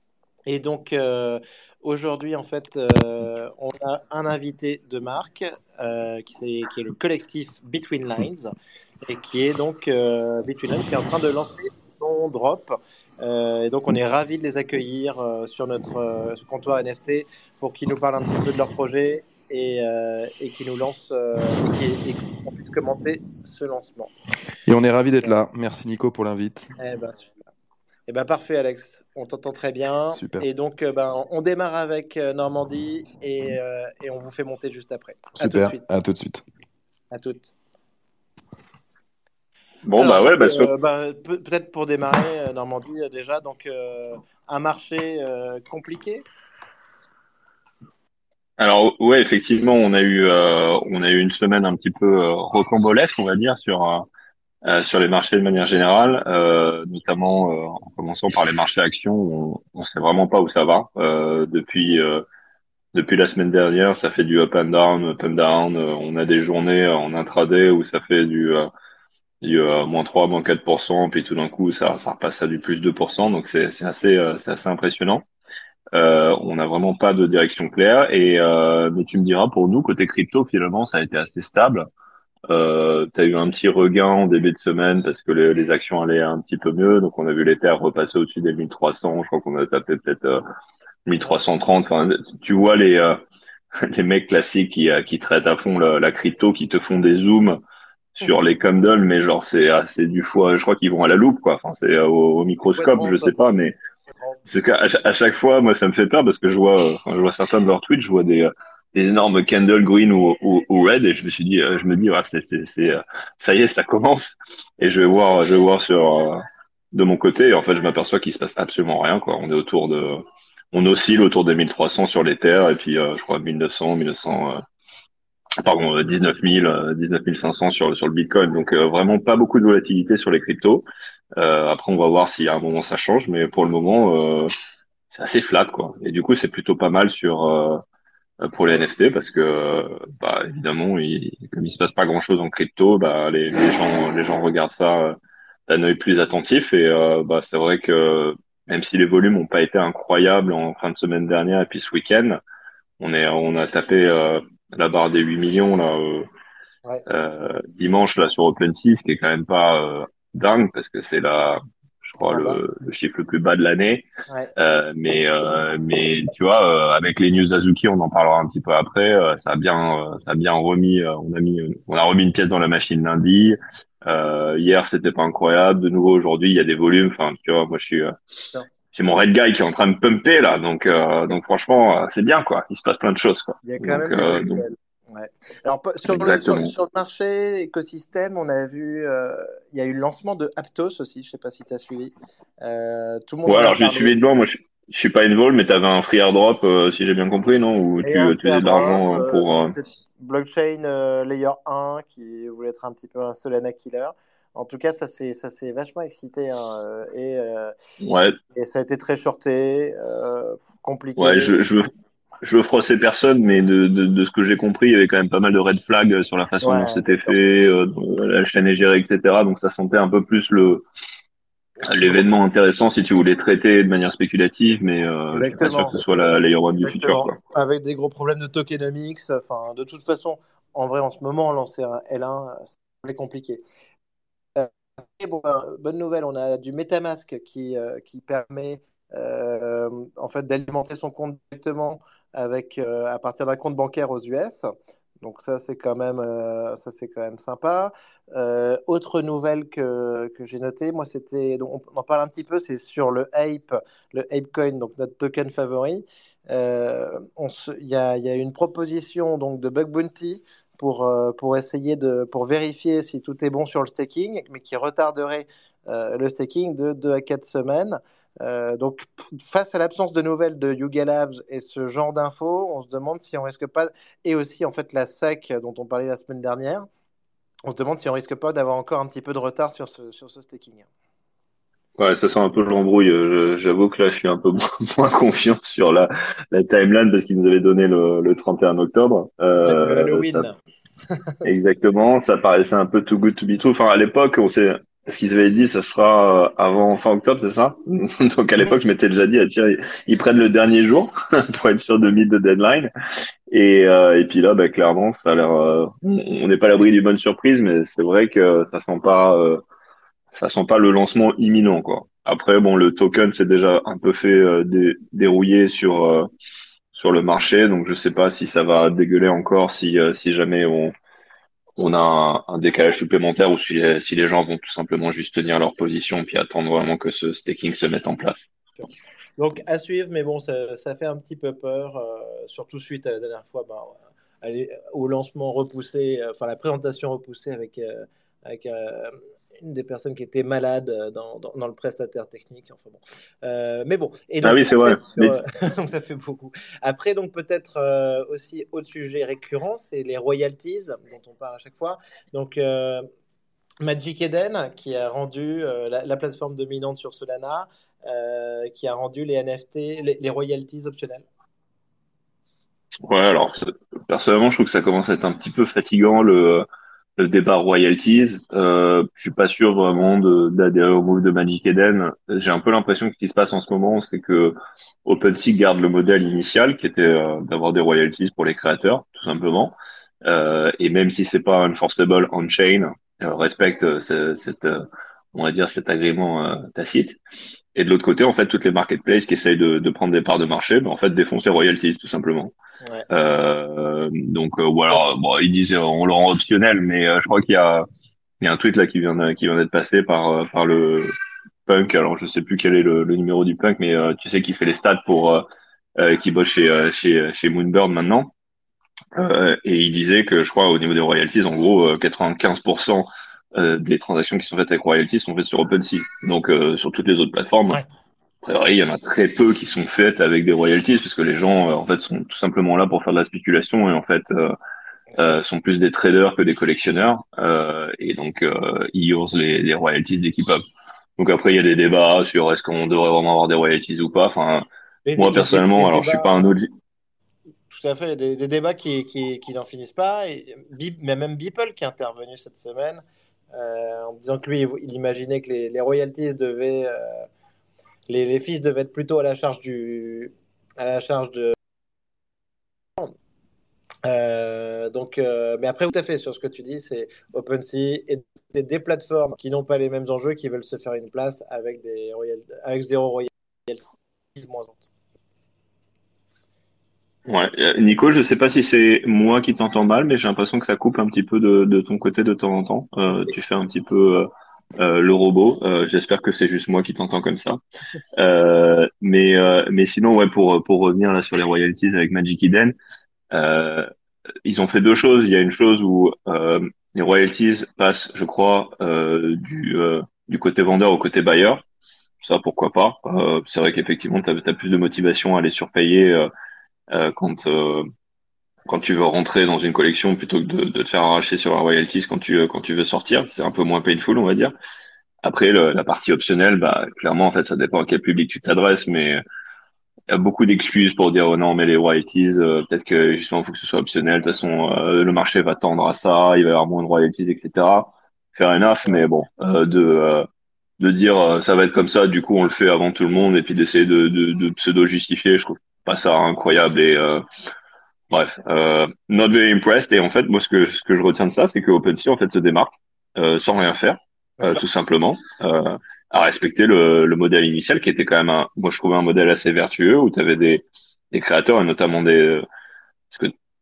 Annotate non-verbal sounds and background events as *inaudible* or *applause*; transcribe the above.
Et donc, aujourd'hui, en fait, on a un invité de marque qui, est, qui, est, le collectif Between Lines et qui est donc Between Lines qui est en train de lancer drop euh, et donc, on est ravis de les accueillir euh, sur notre euh, comptoir NFT pour qu'ils nous parlent un petit peu de leur projet et, et qu'ils nous lancent et, qu'on puisse commenter ce lancement. Et on est ravis d'être là. Merci Nico pour l'invite. Eh ben, eh ben, parfait Alex, on t'entend très bien. Super. Et donc ben, on démarre avec Normandie et, et, on vous fait monter juste après. Super, à tout de suite. À toutes. Bon, bah ouais, bah, euh, bah peut-être pour démarrer, euh, Normandie, euh, déjà, donc un marché compliqué? Alors, ouais, effectivement, on a eu, on a eu une semaine un petit peu rocambolesque, on va dire, sur, sur les marchés de manière générale, notamment en commençant par les marchés actions. On ne sait vraiment pas où ça va. depuis, depuis la semaine dernière, ça fait du up and down, up and down. on a des journées en intraday où ça fait du il y a moins 3, moins 4%, puis tout d'un coup, ça, ça repasse à du plus 2%. Donc, c'est assez, euh, assez impressionnant. Euh, on n'a vraiment pas de direction claire. Et euh, mais tu me diras, pour nous, côté crypto, finalement, ça a été assez stable. Euh, tu as eu un petit regain en début de semaine parce que les, les, actions allaient un petit peu mieux. Donc, on a vu les terres repasser au-dessus des 1300. Je crois qu'on a tapé peut-être euh, 1330. Enfin, tu vois les, euh, *laughs* les mecs classiques qui, qui traitent à fond la, la crypto, qui te font des zooms sur les candles, mais genre c'est c'est du foie. Je crois qu'ils vont à la loupe, quoi. Enfin, c'est au, microscope, je sais pas, mais c'est qu'à à chaque fois, moi, ça me fait peur parce que je vois, je vois certains de leurs tweets, je vois des, des énormes candles green ou, ou, ou, red, et je me suis dit, je me dis, ah, c'est c'est ça y est, ça commence. Et je vais voir, je vais voir sur de mon côté, et en fait, je m'aperçois qu'il se passe absolument rien, quoi. On est autour de, on oscille autour des 1300 sur les terres, et puis je crois 1900, 1900 pardon, 19 000, 19 500 sur, sur le Bitcoin. Donc euh, vraiment pas beaucoup de volatilité sur les cryptos. Euh, après, on va voir si à un moment ça change, mais pour le moment, euh, c'est assez flat, quoi. Et du coup, c'est plutôt pas mal sur euh, pour les NFT parce que, bah, évidemment, il, comme il se passe pas grand-chose en crypto, bah, les, gens, les gens regardent ça d'un œil plus attentif. Et bah, c'est vrai que même si les volumes n'ont pas été incroyables en fin de semaine dernière et puis ce week-end, on est, on a tapé la barre des 8 millions là euh, euh, dimanche là sur OpenSea, ce qui est quand même pas euh, dingue parce que c'est la je crois le, le, chiffre le plus bas de l'année. Euh, mais euh, mais tu vois, avec les news Azuki, on en parlera un petit peu après. ça a bien ça a bien remis. on a mis on a remis une pièce dans la machine lundi. hier, c'était pas incroyable. De nouveau aujourd'hui, il y a des volumes. Enfin, tu vois, moi je suis c'est mon red guy qui est en train de pumper là, donc euh, donc franchement euh, c'est bien quoi. Il se passe plein de choses quoi. Il y a quand même euh, donc... ouais. Alors sur le, sur, le, marché écosystème, on a vu, euh, il y a eu le lancement de Aptos aussi. Je sais pas si tu as suivi. Tout le monde. Ouais, alors j'ai suivi devant. Moi, je, je suis pas involved, mais tu avais un free airdrop, si j'ai bien compris, non? Où tu, tu faisais de l'argent pour. Blockchain Layer 1 qui voulait être un petit peu un Solana killer. En tout cas, ça s'est ça c'est vachement excité hein, euh, et, euh, ouais. et ça a été très shorté, euh, compliqué. Ouais, je, je veux je veux froisser personne, mais de, de, de ce que j'ai compris, il y avait quand même pas mal de red flags sur la façon dont c'était fait, euh, la chaîne est gérée, etc. Donc ça sentait un peu plus le l'événement intéressant si tu voulais traiter de manière spéculative, mais euh, je suis pas sûr que ce soit la layer one du futur. Quoi. Avec des gros problèmes de tokenomics, enfin de toute façon, en vrai, en ce moment, lancer un L1, c'est compliqué. Ben, bonne nouvelle, on a du MetaMask qui, euh, qui permet euh, en fait d'alimenter son compte directement avec euh, à partir d'un compte bancaire aux US. Donc ça c'est quand même ça c'est quand même sympa. autre nouvelle que, que j'ai notée, moi c'était on en parle un petit peu, c'est sur le Ape, le ApeCoin, donc notre token favori. Il y a, y, a, une proposition donc de Bug Bounty pour, euh, pour essayer de pour vérifier si tout est bon sur le staking, mais qui retarderait euh, le staking de 2 à 4 semaines. Euh, donc, face à l'absence de nouvelles de Yuga Labs et ce genre d'infos, on se demande si on risque pas, et aussi en fait la SEC dont on parlait la semaine dernière, on se demande si on risque pas d'avoir encore un petit peu de retard sur ce, sur ce staking. Ouais, ça sent un peu l'embrouille. J'avoue que là, je suis un peu *laughs* moins, confiant sur la, la timeline parce qu'ils nous avaient donné le, le 31 octobre. Euh, Halloween. *laughs* Exactement. Ça paraissait un peu too good to be true. Enfin, à l'époque, on s'est, ce qu'ils avaient dit, ça sera euh, avant fin octobre, c'est ça? *laughs* Donc à l'époque, je m'étais déjà dit, ah, tiens, ils prennent le dernier jour pour être sûr de mid de deadline. Et, euh, et puis là, bah, clairement, ça a l'air. Euh, on n'est pas à l'abri d'une bonne surprise, mais c'est vrai que ça sent pas, ça sent pas le lancement imminent, quoi. Après, bon, le token s'est déjà un peu fait dérouiller sur sur le marché, donc je sais pas si ça va dégueuler encore, si si jamais on on a un, décalage supplémentaire ou si les, si les gens vont tout simplement juste tenir leur position puis attendre vraiment que ce staking se mette en place. Donc à suivre, mais bon, ça, ça fait un petit peu peur, euh, surtout suite à la dernière fois, bah, au lancement repoussé, euh, enfin la présentation repoussée avec, euh, avec une des personnes qui était malade euh, dans, dans, le prestataire technique. Enfin bon. Euh, mais bon. Et donc, ah oui, c'est vrai. *laughs* donc ça fait beaucoup. Après, donc peut-être euh, aussi autre sujet récurrent, c'est les royalties dont on parle à chaque fois. Donc Magic Eden qui a rendu la, plateforme dominante sur Solana, qui a rendu les NFT, les, les royalties optionnelles. Ouais, alors personnellement, je trouve que ça commence à être un petit peu fatigant le le débat royalties. Euh, je suis pas sûr vraiment d'adhérer au move de Magic Eden. J'ai un peu l'impression que ce qui se passe en ce moment, c'est que OpenSea garde le modèle initial, qui était euh, d'avoir des royalties pour les créateurs, tout simplement. Euh, et même si c'est pas enforceable on-chain, euh, respecte euh, cette, on va dire, cet agrément tacite. Et de l'autre côté, en fait, toutes les marketplaces qui essayent de, de prendre des parts de marché, ben, en fait, défoncent les royalties, tout simplement. Ouais. Euh, donc, euh, ou alors, bon, ils disent on le rend optionnel, mais euh, je crois qu'il y a, il y a un tweet là qui vient, qui vient d'être passé par, euh, par le punk. Alors, je sais plus quel est le, le numéro du punk, mais tu sais qui fait les stats pour, qui bosse chez, chez, chez Moonbird maintenant. et il disait que je crois au niveau des royalties, en gros, 95% euh, des transactions qui sont faites avec royalties sont faites sur OpenSea. Donc euh, sur toutes les autres plateformes, ouais. il y en a très peu qui sont faites avec des royalties parce que les gens euh, en fait sont tout simplement là pour faire de la spéculation et en fait sont plus des traders que des collectionneurs et donc ils usent les, les royalties dès qu'ils peuvent. Donc après il y a des débats sur est-ce qu'on devrait vraiment avoir des royalties ou pas. Enfin moi personnellement, alors je suis pas un autre tout à fait, des, des débats qui, qui, qui n'en finissent pas. Et, mais même Beeple qui est intervenu cette semaine en disant que lui, il imaginait que les, royalties devaient. Euh, les, les, fils devaient être plutôt à la charge du. à la charge de. Euh, donc, mais après, tout à fait sur ce que tu dis, c'est OpenSea et des, plateformes qui n'ont pas les mêmes enjeux, qui veulent se faire une place avec des avec zéro royalties moins Ouais, euh, Nico, je sais pas si c'est moi qui t'entends mal, mais j'ai l'impression que ça coupe un petit peu de, de ton côté de temps en temps. Euh, tu fais un petit peu euh, euh le robot. J'espère que c'est juste moi qui t'entends comme ça. mais mais sinon, ouais, pour pour revenir là sur les royalties avec Magic Eden, ils ont fait deux choses. Il y a une chose où les royalties passent, je crois, du du côté vendeur au côté bailleur. Ça, pourquoi pas. c'est vrai qu'effectivement, tu as, plus de motivation à les surpayer euh, quand euh, quand tu veux rentrer dans une collection plutôt que de, te faire arracher sur la royalties quand tu quand tu veux sortir, c'est un peu moins painful, on va dire. Après, la partie optionnelle, bah clairement, en fait, ça dépend à quel public tu t'adresses, mais il y a beaucoup d'excuses pour dire oh non, mais les royalties, euh, peut-être que justement, il faut que ce soit optionnel. De toute façon, le marché va tendre à ça, il va y avoir moins de royalties, etc. Faire enough, mais bon, de de dire ça va être comme ça, du coup, on le fait avant tout le monde, et puis d'essayer de, de, de pseudo justifier, je trouve pas ça incroyable et euh, bref, euh, not very impressed. Et en fait, moi, ce que ce que je retiens de ça, c'est que OpenSea en fait se démarque euh, sans rien faire, tout simplement, à respecter le, le modèle initial qui était quand même un, moi je trouvais un modèle assez vertueux où tu avais des des créateurs et notamment des parce que